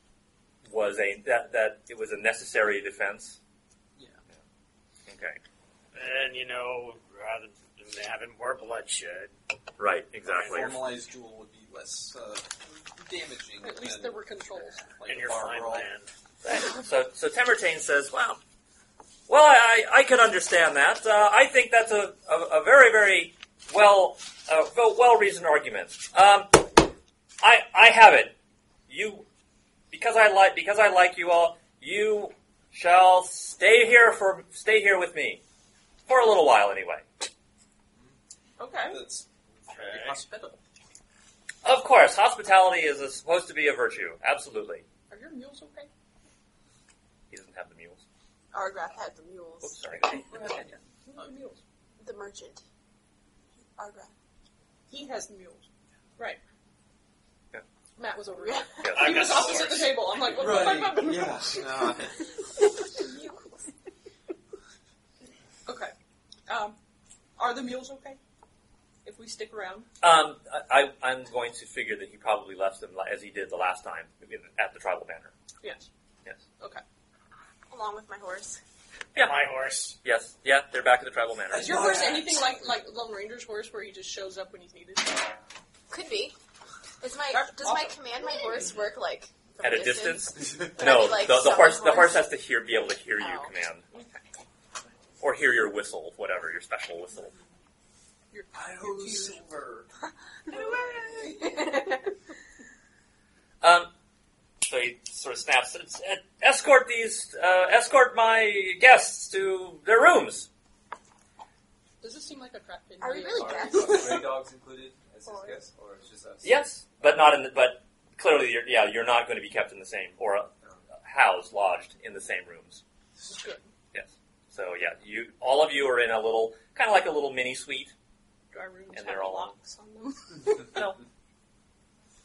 was a that that it was a necessary defense. Yeah. Okay. And you know, rather than having more bloodshed, Right. Exactly. Formalized duel would be less uh, damaging. At least than, there were controls. like in a your bar fine brawl. land. So so Temertane says, "Wow, well, I I, I could understand that. Uh, I think that's a, a, a very very well uh, well reasoned argument. Um, I I have it. You because I like because I like you all. You shall stay here for stay here with me for a little while anyway. Okay. That's very Okay. hospitable. Of course, hospitality is a, supposed to be a virtue. Absolutely. Are your mules okay? He doesn't have the mules. Argrath had the Oops, mules. sorry. Who are the mules? The merchant. Argrath. He has the mules. Right. Yeah. Matt was over here. Yes. he was opposite the table. I'm like, what the fuck happened? yeah. No, Okay. Um, are the mules okay? If we stick around? Um, I, I- I'm going to figure that he probably left them li- as he did the last time in- at the tribal banner. Yes. Yes. Okay. Along with my horse. Yeah. My horse. Yes. Yeah. They're back at the tribal banner. Is your horse anything like like Lone Ranger's horse where he just shows up when he's needed? Could be. Is my That's does my awesome. command my horse work like from At a distance? Could I No. be, like, the, the summon horse. The horse has to hear, be able to hear you Oh. command, Okay. or hear your whistle, whatever your special whistle. Your, I owe silver. Um, so he sort of snaps. "Es- Escort these. Uh, escort my guests to their rooms. does this seem like a trap? to Are we you? really Or- guests? Are stray dogs included as his Or- guests, or it's just us? Yes, but not in the. But clearly, you're, yeah, you're not going to be kept in the same or uh, housed, lodged in the same rooms. This is good. Yes. So yeah, you all of you are in a little, kind of like a little mini suite. Do our rooms And have they're all- locks on them? No.